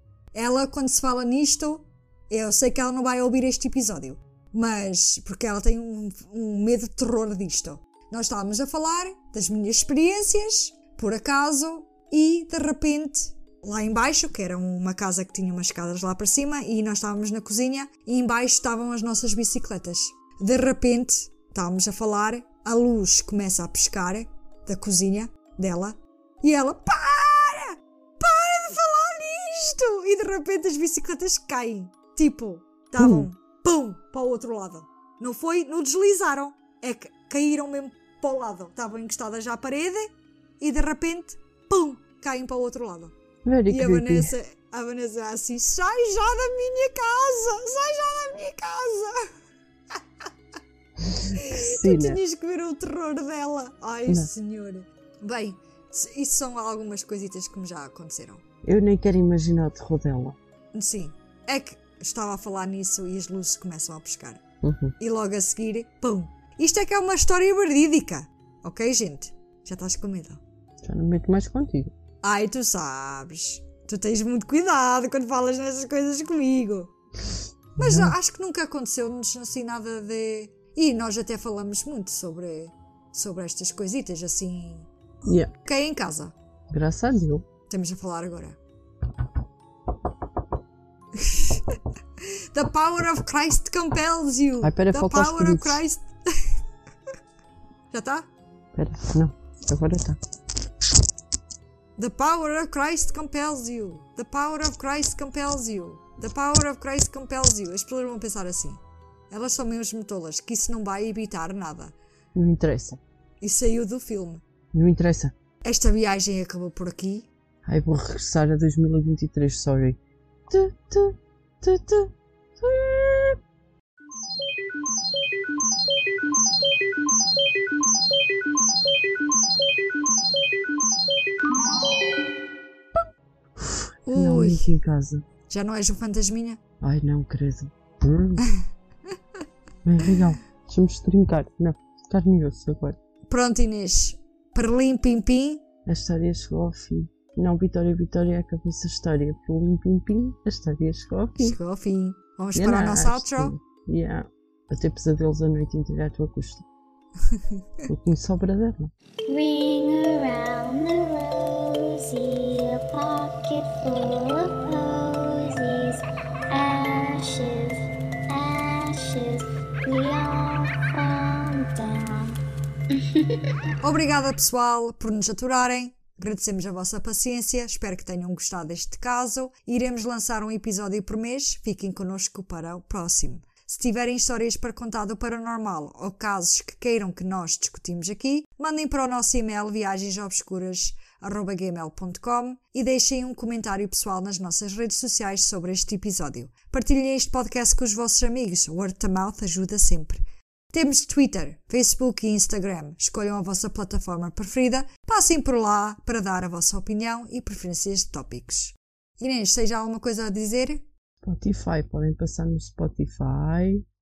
Ela, quando se fala nisto, eu sei que ela não vai ouvir este episódio. Mas, porque ela tem um, um medo de terror disto. Nós estávamos a falar das minhas experiências, por acaso, e de repente, lá embaixo, que era uma casa que tinha umas escadas lá para cima, e nós estávamos na cozinha, e embaixo estavam as nossas bicicletas. De repente, estávamos a falar, a luz começa a piscar da cozinha dela, e ela, para! Para de falar nisto! E de repente as bicicletas caem. Tipo, estavam, pum, para o outro lado. Não foi, não deslizaram, é que caíram mesmo para o lado. Estavam encostadas à parede e de repente, pum, caem para o outro lado. Very E a. Vanessa, a Vanessa assim, sai já da minha casa, sai já da minha casa. Tu tinhas que ver o terror dela. Ai, Não. senhor. Bem, isso são algumas coisitas que me já aconteceram. Eu nem quero imaginar o terror dela. Sim, é que estava a falar nisso e as luzes começam a pescar. Uhum. E logo a seguir, pum. Isto é que é uma história verídica. Ok, gente? Já estás com medo? Já não me meto mais contigo. Ai, tu sabes. Tu tens muito cuidado quando falas nessas coisas comigo. Mas não, acho que nunca aconteceu-nos assim nada de. E nós até falamos muito sobre, sobre estas coisitas assim. Yeah. Quem é em casa? Graças a Deus. Estamos a falar agora. The power of Christ compels you. Ai, pera, The power of. Christ. Já está? Espera, não. Agora está. The power of Christ compels you. The power of Christ compels you. The power of Christ compels you. As pessoas vão pensar assim. Elas são mesmo tolas, que isso não vai evitar nada. Não interessa. E saiu do filme. Não interessa. Esta viagem acabou por aqui. Ai, vou regressar a 2023, sorry. Tu, tu, tu, tu, tu. Não, Ui, aqui em casa. já não és um fantasminha? Ai, não, credo. Bem, legal. Deixa-me trincar. Não, carne e osso agora. Pronto, Inês. Perlim, pim, pim. A história chegou ao fim. Não, Vitória, Vitória, acabou essa história. Pum, pim, pim, a história chegou ao fim. Chegou ao fim. Vamos Eu para o nosso outro. que- Yeah. A ter pesadelos à noite inteira à tua custa. O que me sobra dela. Ring around the rosy, a pocket full Obrigada, pessoal, por nos aturarem. Agradecemos a vossa paciência. Espero que tenham gostado deste caso. Iremos lançar um episódio por mês. Fiquem connosco para o próximo. Se tiverem histórias para contar do paranormal ou casos que queiram que nós discutimos aqui, mandem para o nosso e-mail viagensobscuras ouija.gmail.com e deixem um comentário pessoal nas nossas redes sociais sobre este episódio. Partilhem este podcast com os vossos amigos. Word to mouth ajuda sempre. Temos Twitter, Facebook e Instagram. Escolham a vossa plataforma preferida, passem por lá para dar a vossa opinião e preferências de tópicos. Inês, seja alguma coisa a dizer? Spotify, podem passar no Spotify,